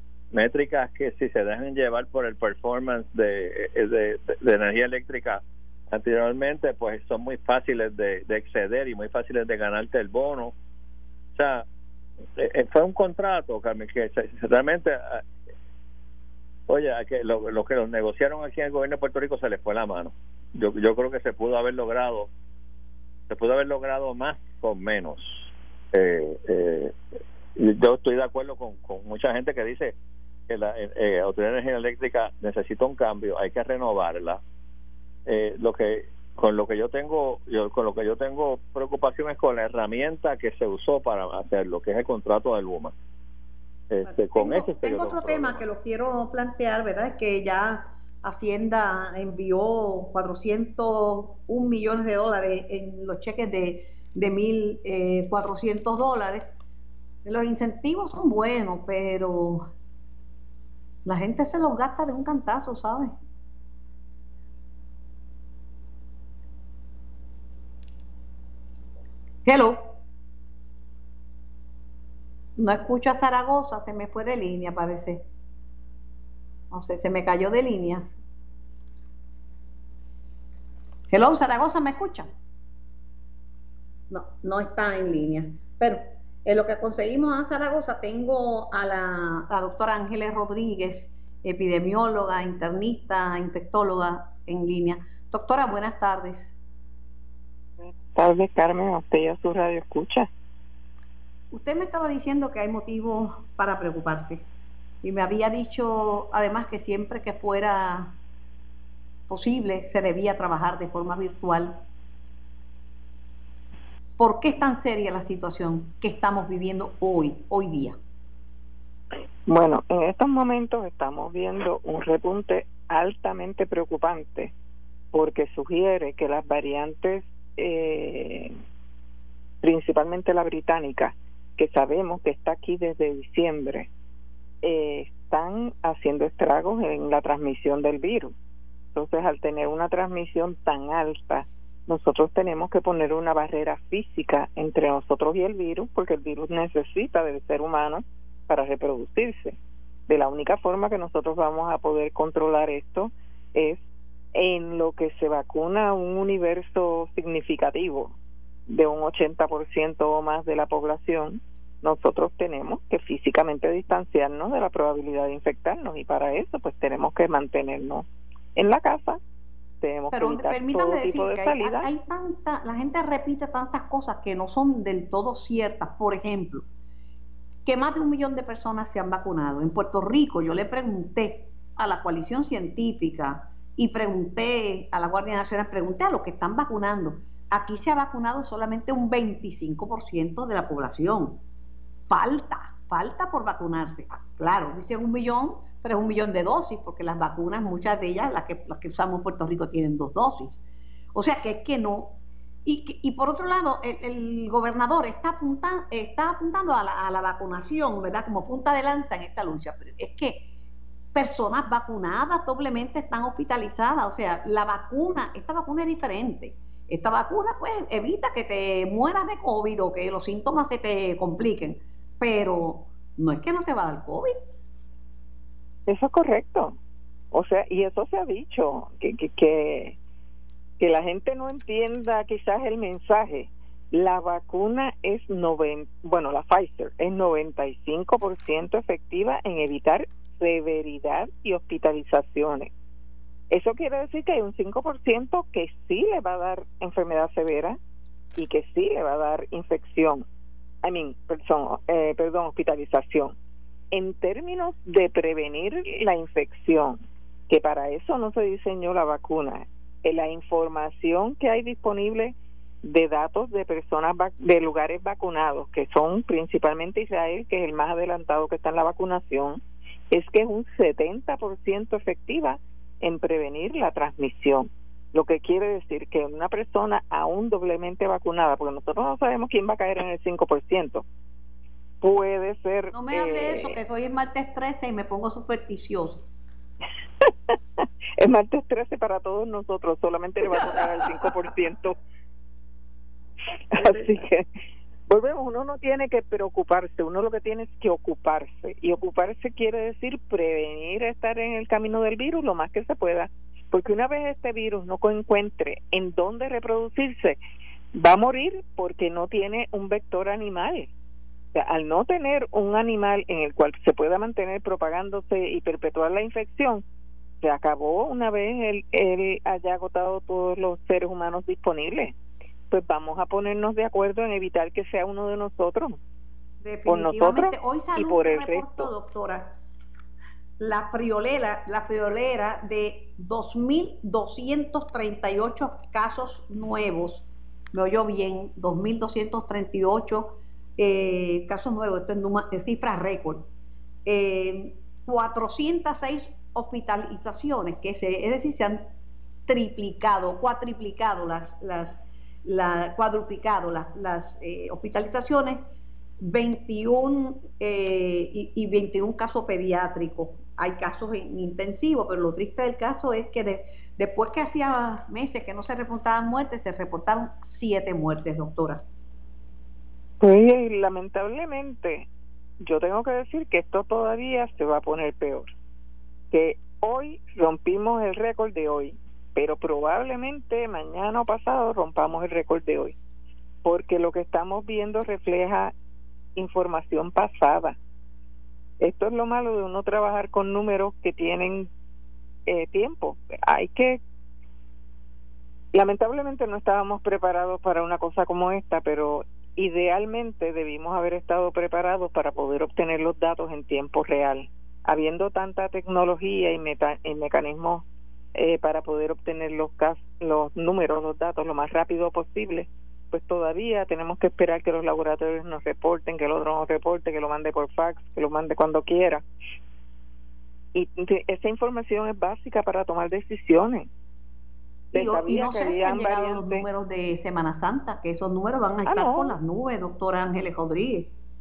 métricas que si se dejan llevar por el performance de, de, energía eléctrica anteriormente, pues son muy fáciles de, exceder y muy fáciles de ganarte el bono. O sea, eh, eh, fue un contrato, que realmente, ah, oye, que lo, que los negociaron aquí en el gobierno de Puerto Rico se les fue la mano. Yo, yo creo que se pudo haber logrado, se pudo haber logrado más con menos. Eh, eh, yo estoy de acuerdo con, con mucha gente que dice la eh, eh, Autoridad de Energía Eléctrica necesita un cambio, hay que renovarla. Eh, lo que con lo que yo tengo yo, con lo que yo tengo preocupación es con la herramienta que se usó para hacerlo, que es el contrato de Luma. Este, con tengo, tengo otro tema que lo quiero plantear, ¿verdad? Es que ya Hacienda envió 401 millones de dólares en los cheques de, de 1.400 dólares. Los incentivos son buenos, pero la gente se los gasta de un cantazo, ¿sabes? Hello. No escucho a Zaragoza, se me fue de línea, parece. No sé, se me cayó de línea. Hello, Zaragoza, ¿me escucha? No, no está en línea. Pero en lo que conseguimos a Zaragoza, tengo a la, doctora Ángeles Rodríguez, epidemióloga, internista, infectóloga en línea. Doctora, buenas tardes. Buenas tardes, Carmen, a usted y a su radio escucha. Usted me estaba diciendo que hay motivos para preocuparse y me había dicho además que siempre que fuera posible se debía trabajar de forma virtual ¿Por qué es tan seria la situación que estamos viviendo hoy, hoy día? Bueno, en estos momentos estamos viendo un repunte altamente preocupante porque sugiere que las variantes, eh, principalmente la británica, que sabemos que está aquí desde diciembre, eh, están haciendo estragos en la transmisión del virus. Entonces, al tener una transmisión tan alta, nosotros tenemos que poner una barrera física entre nosotros y el virus, porque el virus necesita del ser humano para reproducirse. De la única forma que nosotros vamos a poder controlar esto es en lo que se vacuna un universo significativo de un 80% o más de la población, nosotros tenemos que físicamente distanciarnos de la probabilidad de infectarnos y para eso pues tenemos que mantenernos en la casa tenemos que evitar todo tipo de salida. Hay, tanta, la gente repite tantas cosas que no son del todo ciertas. Por ejemplo, que más de un millón de personas se han vacunado. En Puerto Rico yo le pregunté a la coalición científica y pregunté a la Guardia Nacional, pregunté a los que están vacunando. Aquí se ha vacunado solamente un 25% de la población falta, falta por vacunarse. Ah, claro, dicen un millón, pero es un millón de dosis, porque las vacunas, muchas de ellas, las que, las que usamos en Puerto Rico, tienen dos dosis. O sea que es que no. Y, y por otro lado, el, gobernador está, apuntando, está apuntando a la, a la, vacunación, ¿verdad? Como punta de lanza en esta lucha. Pero es que personas vacunadas doblemente están hospitalizadas. O sea, la vacuna, esta vacuna es diferente. Esta vacuna, pues, evita que te mueras de COVID o que los síntomas se te compliquen pero no es que no te va a dar COVID. Eso es correcto. O sea, y eso se ha dicho, que, que, que, la gente no entienda quizás el mensaje. La vacuna es, noven, bueno, la Pfizer es 95% efectiva en evitar severidad y hospitalizaciones. Eso quiere decir que hay un 5% que sí le va a dar enfermedad severa y que sí le va a dar infección. I mean, perdón, eh, perdón, hospitalización. En términos de prevenir la infección, que para eso no se diseñó la vacuna, eh, la información que hay disponible de datos de personas de lugares vacunados, que son principalmente Israel, que es el más adelantado que está en la vacunación, es que es un 70% efectiva en prevenir la transmisión. Lo que quiere decir que una persona aún doblemente vacunada, porque nosotros no sabemos quién va a caer en el 5%, puede ser... No me hable de eso, eh, que soy el martes 13 y me pongo supersticioso. el martes 13 para todos nosotros, solamente le va a tocar al 5%. Así que volvemos, uno no tiene que preocuparse, uno lo que tiene es que ocuparse. Y ocuparse quiere decir prevenir estar en el camino del virus lo más que se pueda porque una vez este virus no encuentre en dónde reproducirse, va a morir porque no tiene un vector animal. Sea, al no tener un animal en el cual se pueda mantener propagándose y perpetuar la infección, se acabó una vez él, él haya agotado todos los seres humanos disponibles. Pues vamos a ponernos de acuerdo en evitar que sea uno de nosotros. Por nosotros y por el resto. Doctora, la friolera, la friolera de 2.238 casos nuevos, me oyó bien, 2.238 eh, casos nuevos, esto es cifra récord, eh, 406 hospitalizaciones, que se, es decir, se han triplicado, cuatriplicado las, las la, cuadruplicado las, las eh, hospitalizaciones, 21 eh, y, y, 21 casos pediátricos hay casos intensivos, pero lo triste del caso es que después que hacía meses que no se reportaban muertes, se reportaron siete muertes, doctora. Pues lamentablemente, yo tengo que decir que esto todavía se va a poner peor. Que hoy rompimos el récord de hoy, pero probablemente mañana o pasado rompamos el récord de hoy, porque lo que estamos viendo refleja información pasada esto es lo malo de uno trabajar con números que tienen eh, tiempo. Hay que, lamentablemente no estábamos preparados para una cosa como esta, pero idealmente debimos haber estado preparados para poder obtener los datos en tiempo real. Habiendo tanta tecnología y, mecanismos eh, para poder obtener los, los números, los datos lo más rápido posible, pues todavía tenemos que esperar que los laboratorios nos reporten, que el otro nos reporte, que lo mande por fax, que lo mande cuando quiera. Y esa información es básica para tomar decisiones. Y, no sé si han llegado los números de Semana Santa, que esos números van a ah, estar con las nubes, doctora Ángeles Rodríguez.